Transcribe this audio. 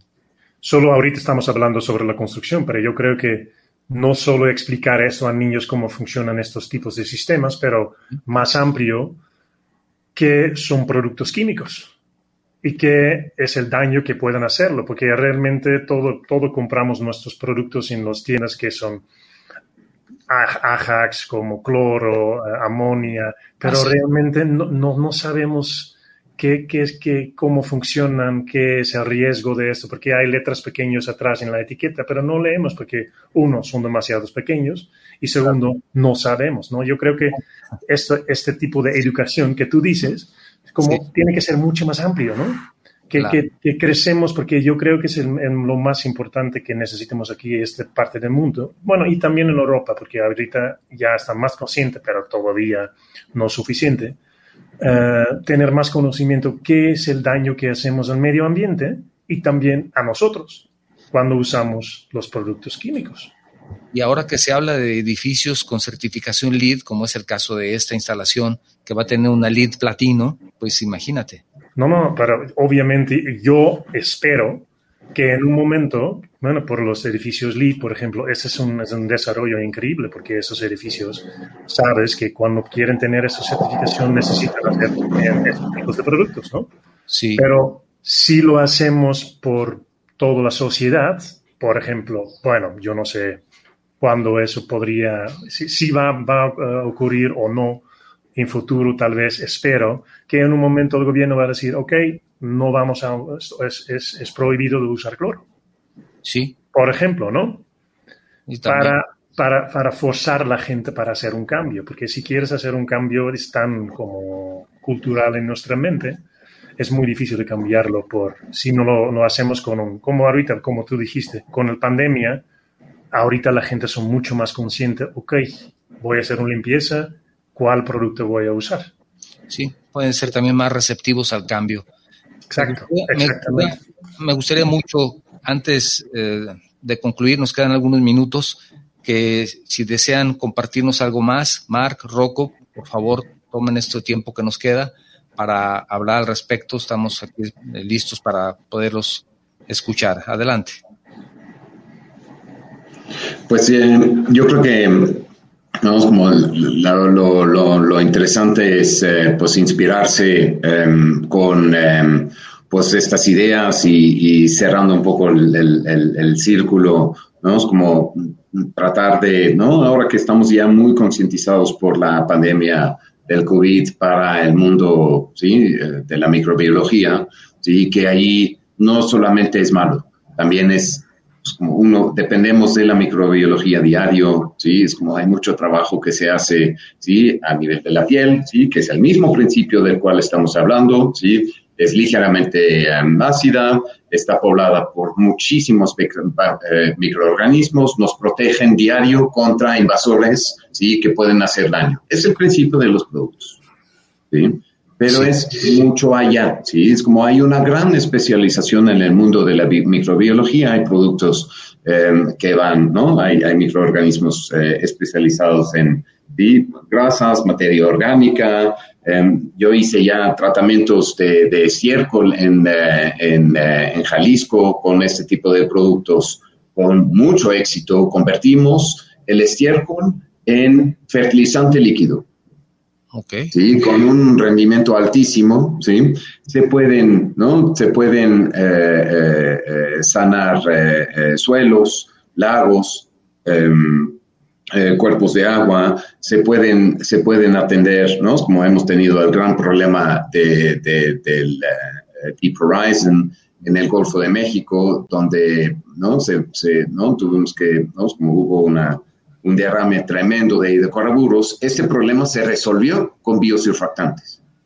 solo ahorita estamos hablando sobre la construcción, pero yo creo que no solo explicar eso a niños cómo funcionan estos tipos de sistemas, pero más amplio, que son productos químicos y qué es el daño que puedan hacerlo, porque realmente todo, todo compramos nuestros productos en las tiendas que son Ajax, como cloro, amonia, pero realmente no, no, sabemos qué, qué es, qué, cómo funcionan, qué es el riesgo de esto, porque hay letras pequeñas atrás en la etiqueta, pero no leemos porque, uno, son demasiados pequeños y segundo, no sabemos, ¿no? Yo creo que esto, este tipo de educación que tú dices, como tiene que ser mucho más amplio, ¿no? Que, que, crecemos, porque yo creo que es lo más importante que necesitamos aquí en esta parte del mundo. Bueno, y también en Europa, porque ahorita ya está más consciente, pero todavía no suficiente. Eh, tener más conocimiento qué es el daño que hacemos al medio ambiente y también a nosotros cuando usamos los productos químicos. Y ahora que se habla de edificios con certificación LEED, como es el caso de esta instalación, que va a tener una LEED platino, pues imagínate. No, no, pero obviamente yo espero que en un momento, bueno, por los edificios LEED, por ejemplo, ese es un, es un desarrollo increíble porque esos edificios, sabes que cuando quieren tener esa certificación necesitan hacer esos tipos de productos, ¿no? Sí. Pero si lo hacemos por toda la sociedad, por ejemplo, bueno, yo no sé cuándo eso podría, si, va, va, a ocurrir o no en futuro, tal vez espero que en un momento el gobierno va a decir, ok, no vamos a, es, es, es prohibido de usar cloro. Sí. Por ejemplo, ¿no? Para, para, para, forzar a la gente para hacer un cambio, porque si quieres hacer un cambio es tan como cultural en nuestra mente, es muy difícil de cambiarlo por si no lo, lo hacemos con un, como ahorita, como tú dijiste, con la pandemia, ahorita la gente son mucho más consciente, ok, voy a hacer una limpieza, ¿cuál producto voy a usar? Sí, pueden ser también más receptivos al cambio. Exacto, me, Me, gustaría mucho, antes eh, de concluir, nos quedan algunos minutos, que si desean compartirnos algo más, Mark, Rocco, por favor, tomen este tiempo que nos queda para hablar al respecto. Estamos aquí eh, listos para poderlos escuchar. Adelante. Pues eh, yo creo que vamos como lo, interesante es eh, pues inspirarse em, con em, pues estas ideas y, cerrando un poco el, círculo, vamos como tratar de, ¿no? Ahora que estamos ya muy concientizados por la pandemia del COVID para el mundo, ¿sí? Eh, de la microbiología, ¿sí? Que ahí no solamente es malo, también es pues, como uno, dependemos de la microbiología diario, ¿sí? Es como hay mucho trabajo que se hace, ¿sí? A nivel de la piel, ¿sí? Que es el mismo principio del cual estamos hablando, ¿sí? Es ligeramente um, ácida, está poblada por muchísimos eh, microorganismos, nos protegen diario contra invasores, ¿sí? Que pueden hacer daño. Es el principio de los productos, ¿sí? Pero es mucho allá, ¿sí? Es como hay una gran especialización en el mundo de la microbiología, hay productos em, que van, ¿no? Hay, microorganismos eh, especializados en grasas, materia orgánica. Em, yo hice ya tratamientos de, estiércol en, eh, eh, en Jalisco con este tipo de productos con mucho éxito. Convertimos el estiércol en fertilizante líquido. ¿Sí? Con un rendimiento altísimo, ¿sí? Se pueden, ¿no? Se pueden eh, eh, eh, sanar suelos, lagos, em, cuerpos de agua, se pueden, se pueden atender, ¿no? Como hemos tenido el gran problema de, del Deep Horizon en el Golfo de México, donde, ¿no? Se, se ¿no? Tuvimos que, ¿no? Como hubo una un derrame tremendo de hidrocarburos, este problema se resolvió con biosurfactantes,